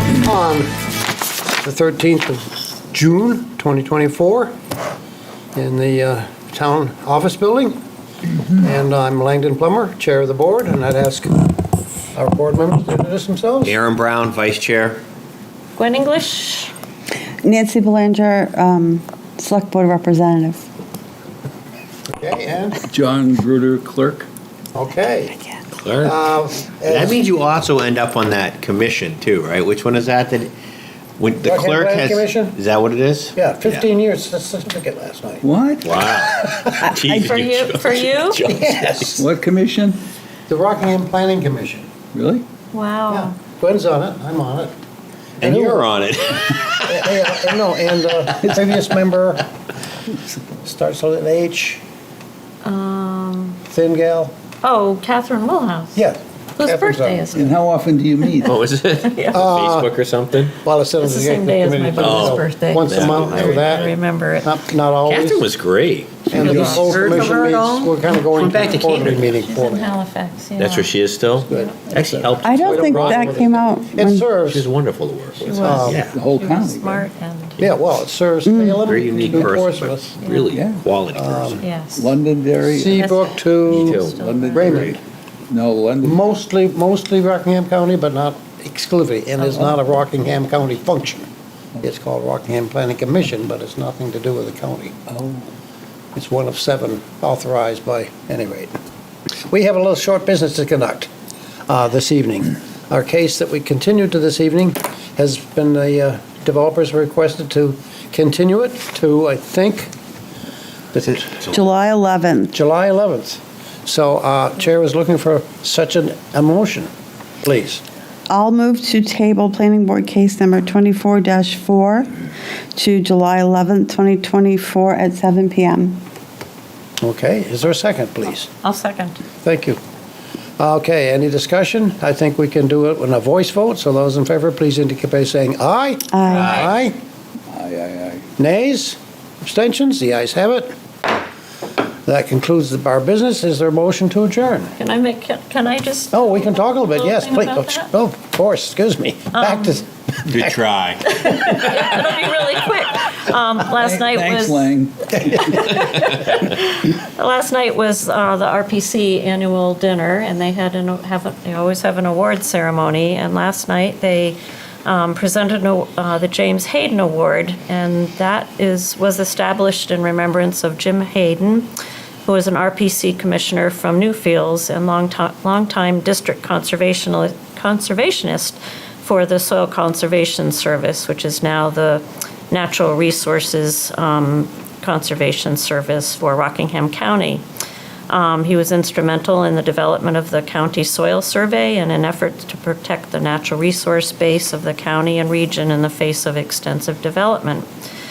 on the 13th of June, 2024, in the uh, Town Office Building. And I'm Langdon Plummer, Chair of the Board, and I'd ask our board members to introduce themselves. Aaron Brown, Vice Chair. Gwen English. Nancy Belanger, um, Select Board Representative. Okay, and, John Gruder, clerk. okay. Clerk. Uh, That means you also end up on that commission too, right? Which one is that? That when the Rec and clerk Plan has Commission? is that what it is? Yeah, 15 years since certificate last night. What? Wow. Jesus, For you, for you? John. Yes. What commission? The Rockingham Planning Commission. Really? Yeah, Wow. Gwen's on it, I'm on it. And you're on it. Yeah, yeah, No, and uh, the previous member starts with an H, Um, thin gal. oh, Catherine Wilhouse. Yeah. Whose Catherine's birthday on. is And it? how often do you meet? What was Oh, it? Uh, Facebook or something? Well, it's It's the same day as my Oh. brother's birthday. Once a Yeah. month I for I that, remember it. not, not always. Catherine was great. And the Heard full from commission her at meets, all? we're kind of going Went back to to quarterly Cambridge. meeting She's for in me. Halifax, yeah. That's where she is still. Good. Actually helped. I don't think wrong that with came out. It when- She's serves, wonderful to work She with. was. Yeah. The whole She was county, right? Smart and, yeah, well, it serves Salem, Mm. Very unique New person, but Portsmouth, really Yeah. quality Um, person. yes. Londonderry? Seabrook Me to too. Raymond. No, London. Mostly, mostly Rockingham County, but not exclusively, and it's not a Rockingham County function. It's called Rockingham Planning Commission, but it's nothing to do with the county. Oh, It's one of seven authorized by any rate. We have a little short business to conduct uh, this evening. Our case that we continue to this evening has been, the uh, developers requested to continue it to, I think, July 11th. July 11th. So uh, Chair is looking for such an, a motion, please. I'll move to table Planning Board Case Number 24-4 to July 11th, 2024 at 7 PM. Okay, is there a second, please? I'll second. Thank you. Okay, any discussion? I think we can do it in a voice vote, so those in favor, please indicate by saying aye. Aye. Aye. aye, aye, aye. Nays? Abstentions? The ayes have it. That concludes the bar business. Is there a motion to adjourn? Can I make, can can I just? Oh, we can talk a little bit, Little yes, thing please. about that? Um, Oh, Of course, excuse me. Back to, Good try. It'll be really quick. Um, last night was. Thanks, Lang. Last night was uh, the RPC annual dinner, and they had an, have, a- they always have an award ceremony. And last night, they um, presented an aw- uh, the James Hayden Award, and that is, was established in remembrance of Jim Hayden, who was an RPC commissioner from Newfields and longtime, longtime district conservational- conservationist for the Soil Conservation Service, which is now the Natural Resources um, Conservation Service for Rockingham County. Um, He was instrumental in the development of the county soil survey and in efforts to protect the natural resource base of the county and region in the face of extensive development.